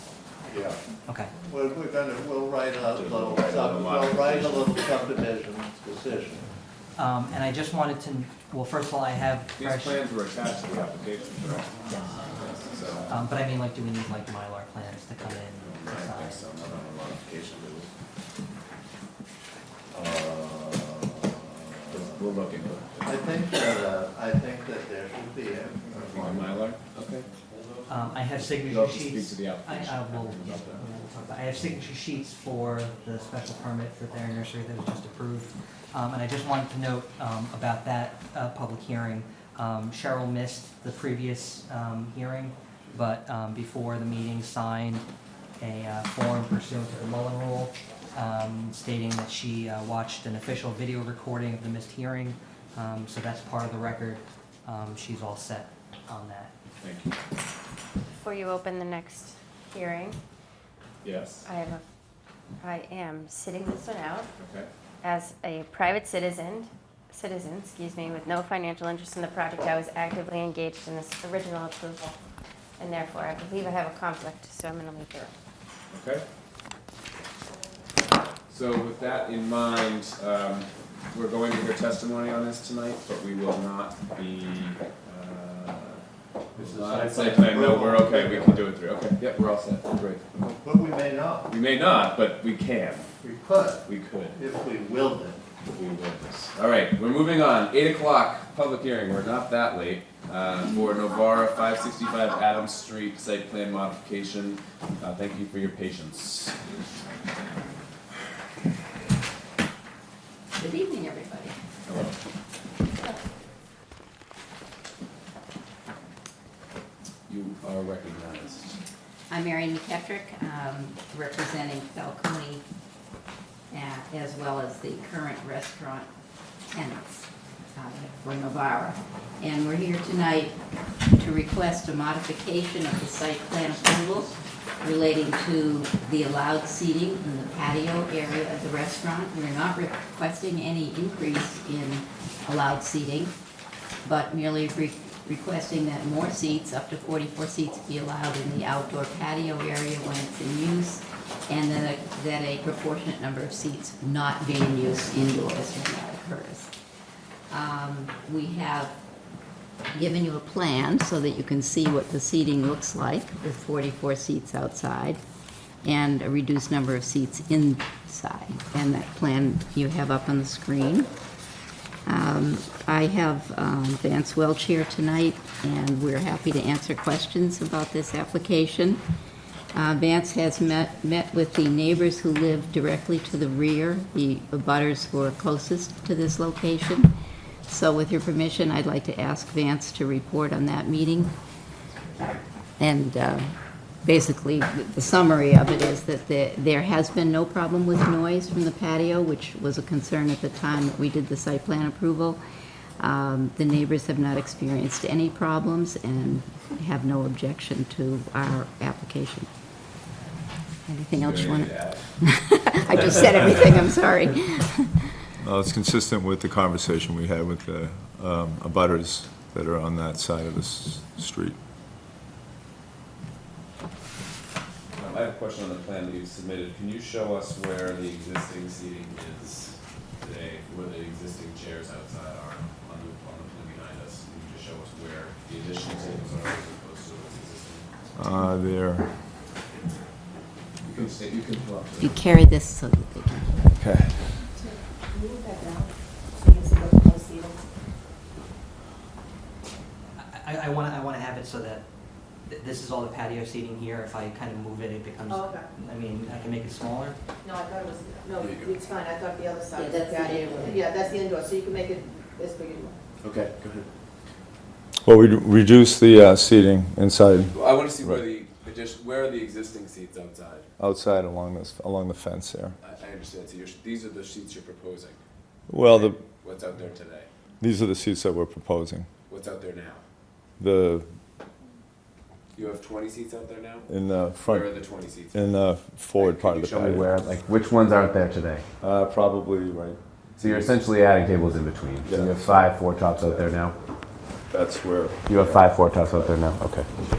Yeah. Okay, We're, we're gonna, we'll write a Mm-hmm. Just little, write a sub- little we'll write a modification. little subdivision decision. um, and I just wanted to, well, first of all, I have These fresh, plans were attached to the application, correct? So, um, but I mean, like, do we need like Mylar plans to come in? I to sign? think so, not on a modification, but Uh, we'll look into I it. think that, uh, I think that there should be a. On Mylar? Okay. Um, I have You'll signature have to speak to sheets. the I, application. I will, about yeah, that. we'll talk about, I have signature sheets for the special permit for Thayer Nursery that was just approved. Um, and I just wanted to note, um, about that, uh, public hearing. Um, Cheryl missed the previous, um, hearing, but, um, before the meeting signed a, uh, form pursuant to the Mullen Rule, um, stating that she, uh, watched an official video recording of the missed hearing. Um, so that's part of the record. Um, she's all set on that. Thank you. Before you open the next hearing, Yes, I have a, I am sitting this one out okay. as a private citizen, citizen, excuse me, with no financial interest in the project. I was actively engaged in this original approval, and therefore I believe I have a conflict, so I'm gonna leave the room. Okay. So with that in mind, um, we're going to hear testimony on this tonight, but we will not be, uh, This is not site site plan plan, no, we're approval. okay, we can do it through, okay, yep, we're all set, great. But we may not, We may not, but we can, we could, we could, if we willed it. we will this. All right, we're moving on, eight o'clock, public hearing, we're not that late, uh, for Novara five sixty-five Adams Street site plan modification. Uh, thank you for your patience. Good evening, everybody. Hello. You are recognized. I'm Mary McKetrick, um, representing Falcone, uh, as well as the current restaurant tenants uh, for Novara. And we're here tonight to request a modification of the site plan approval relating to the allowed seating in the patio area of the restaurant. We're not requesting any increase in allowed seating, but merely re- requesting that more seats, up to 44 seats, be allowed in the outdoor patio area when it's in use, and that a- that a proportionate number of seats not be in use indoors when that occurs. Um, We have given you a plan so that you can see what the seating looks like, with 44 seats outside and a reduced number of seats inside. And that plan you have up on the screen. Um, I have um, Vance Welch here tonight, and we're happy to answer questions about this application. Uh, Vance has met, met with the neighbors who live directly to the rear, the abutters who are closest to this location. So with your permission, I'd like to ask Vance to report on that meeting. And uh, basically, the the summary of it is that the- there has been no problem with noise from the patio, which was a concern at the time that we did the site plan approval. Um, The neighbors have not experienced any problems and have no objection to our application. Anything else you want to? I just said everything, I'm sorry. Uh, It's consistent with the conversation we had with the um, abutters that are on that side of the s- street. Um, I have a question on the plan that you submitted. Can you show us where the existing seating is today, where the existing chairs outside are on the, on the plan behind us? Can you just show us where the additional tables are as opposed to what's existing? Uh, There, You can stay, you can pull up. If you carry this so that they can. okay. Move that down, so it's a little closer. I, I wanna, I wanna have it so that th- this is all the patio seating here, if I kind of move it, it becomes, Oh, okay. I mean, I can make it smaller. No, I thought it was, no, it's fine, I thought the other side. Yeah, was that's the patio. indoor. Yeah, that's the indoor, so you can make it as big as you want. Okay, go ahead. Well, we reduced the uh, seating inside, I wanna see where where Right. the addition, where are the existing seats outside? outside along this, along the fence there. I, I understand, so you're, these are the seats you're proposing. Well, the, What's out there today? these are the seats that we're proposing. What's out there now? The, You have twenty seats out there now? in the Where are front, the twenty seats? in the forward part of the Show me patio. where, like, which ones aren't there today? Uh, Probably right, So you're essentially adding tables in between. So you Yeah. have five four tops out there now. that's where, You have five four tops out there now. Okay.